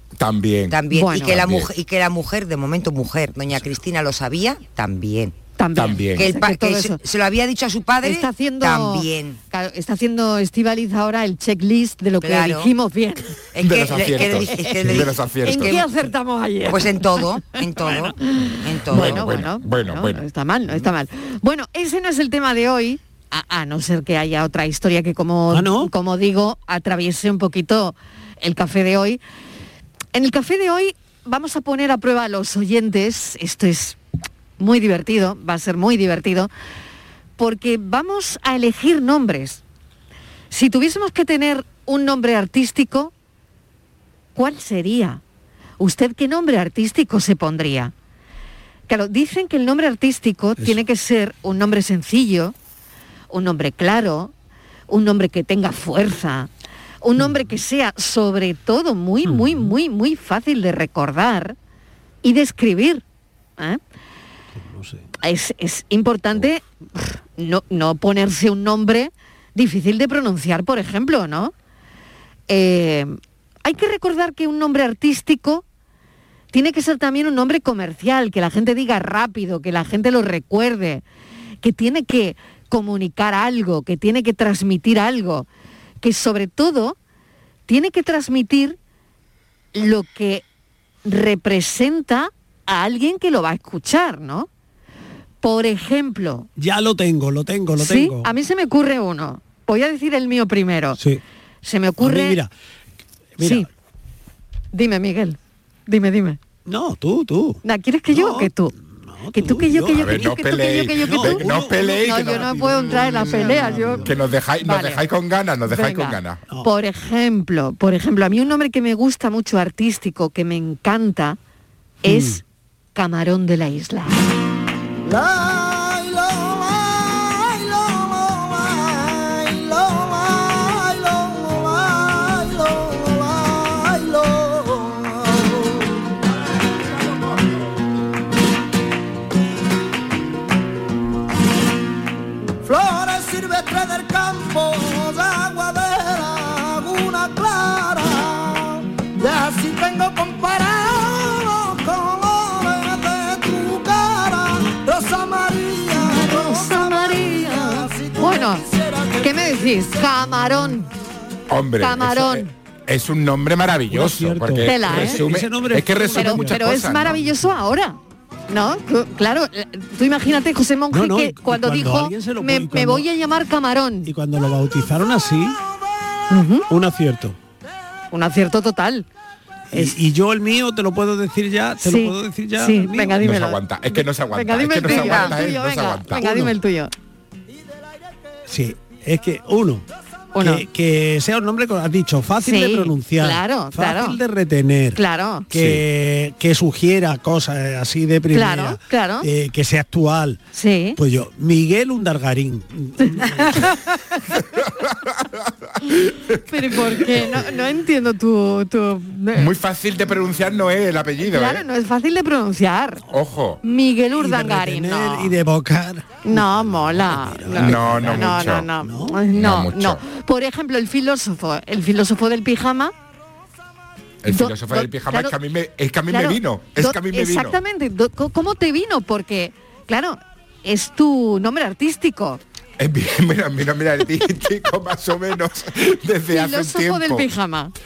También. también y que la También. mujer y que la mujer de momento mujer doña Cristina lo sabía también También. Que, el O sea, pa- que todo que eso. se, se lo había dicho a su padre Está haciendo, también. claro, está haciendo Estivaliz ahora el checklist de lo que Claro. dijimos bien. Es que- le- que le dije- es que le dije- ¿En qué acertamos ayer? Pues en todo, en todo, en todo. Bueno, bueno, bueno, no está mal, no está mal. Bueno, ese no es el tema de hoy, a, a no ser que haya otra historia que como, como digo, atraviese un poquito el café de hoy. En el café de hoy vamos a poner a prueba a los oyentes, esto es muy divertido, va a ser muy divertido, porque vamos a elegir nombres. Si tuviésemos que tener un nombre artístico, ¿cuál sería? ¿Usted qué nombre artístico se pondría? Claro, dicen que el nombre artístico tiene que ser un nombre sencillo, un nombre claro, un nombre que tenga fuerza, un nombre que sea sobre todo muy, muy, muy, muy fácil de recordar y de escribir. ¿eh? es, es importante pf, no, no ponerse un nombre difícil de pronunciar, por ejemplo, ¿no? Eh, hay que recordar que un nombre artístico tiene que ser también un nombre comercial, que la gente diga rápido, que la gente lo recuerde, que tiene que comunicar algo, que tiene que transmitir algo, que sobre todo tiene que transmitir lo que representa a alguien que lo va a escuchar, ¿no? Por ejemplo, Ya lo tengo, lo tengo, lo sí, tengo. a mí se me ocurre uno. Voy a decir el mío primero. Sí. Se me ocurre. A mí, mira, mira. Sí. Dime, Miguel. Dime, dime. No, tú, tú. Nah, ¿Quieres que yo o que tú? que tú, que yo, que A yo, que ver, yo, no que tú, que yo, que yo, que peleéis, tú. no, no peleéis, No, que yo no- no puedo entrar en la pelea. Yo Que nos dejáis, nos Vale. dejáis con ganas, nos dejáis Venga. con ganas. Por ejemplo, por ejemplo, a mí un nombre que me gusta mucho artístico, que me encanta, Mm. es Camarón de la Isla. Flores silvestres del campo, agua de laguna clara. Y así tengo comparados colores de tu cara, Rosa María, Rosa María. Si tú Bueno, ¿qué me decís? Camarón. Hombre, eso Camarón. Es, es un nombre maravilloso. porque Tela, ¿eh? resume- es que resume pero, muchas pero cosas. es ¿no? maravilloso ahora. ¿No? Tú- Claro, eh, tú imagínate José Monge No, no, y- que y cuando, cuando dijo alguien se lo me, pone- me cuando- voy a llamar camarón. Y cuando lo bautizaron así, un acierto. Un acierto total. Y, y yo el mío te lo puedo decir ya, te Sí, lo puedo decir ya. sí, el mío? venga, dímelo. No se aguanta, es que no se aguanta. Venga, dime es el que no se tuyo, aguanta, el eh, tuyo, no se venga, aguanta. venga, dime el tuyo. Sí, es que uno. Uno. Que, que sea un nombre, como has dicho, fácil de Sí, pronunciar, claro, fácil claro. de retener, Claro. que, que sugiera cosas eh, así de primera, Claro, claro. eh, que sea actual. Sí. Pues yo, Miguel Undargarín. Pero ¿y ¿por qué? No, no entiendo tu... tu- Muy fácil de pronunciar no es el apellido, Claro, ¿eh? no es fácil de pronunciar. Ojo. Miguel Urdangarín. no. Y de bocar. No, mola. No, no mucho. No, no, no. No, mucho. no. Por ejemplo, el filósofo, el filósofo del pijama. El Do- filósofo do- del pijama claro, es que a mí me, es que a mí claro, me vino. Es do- que a mí me vino. exactamente, do- co- ¿Cómo te vino? Porque, claro, es tu nombre artístico. Es mi, mira, mira, mira, el típico más o menos desde hace un Filósofo tiempo. del pijama.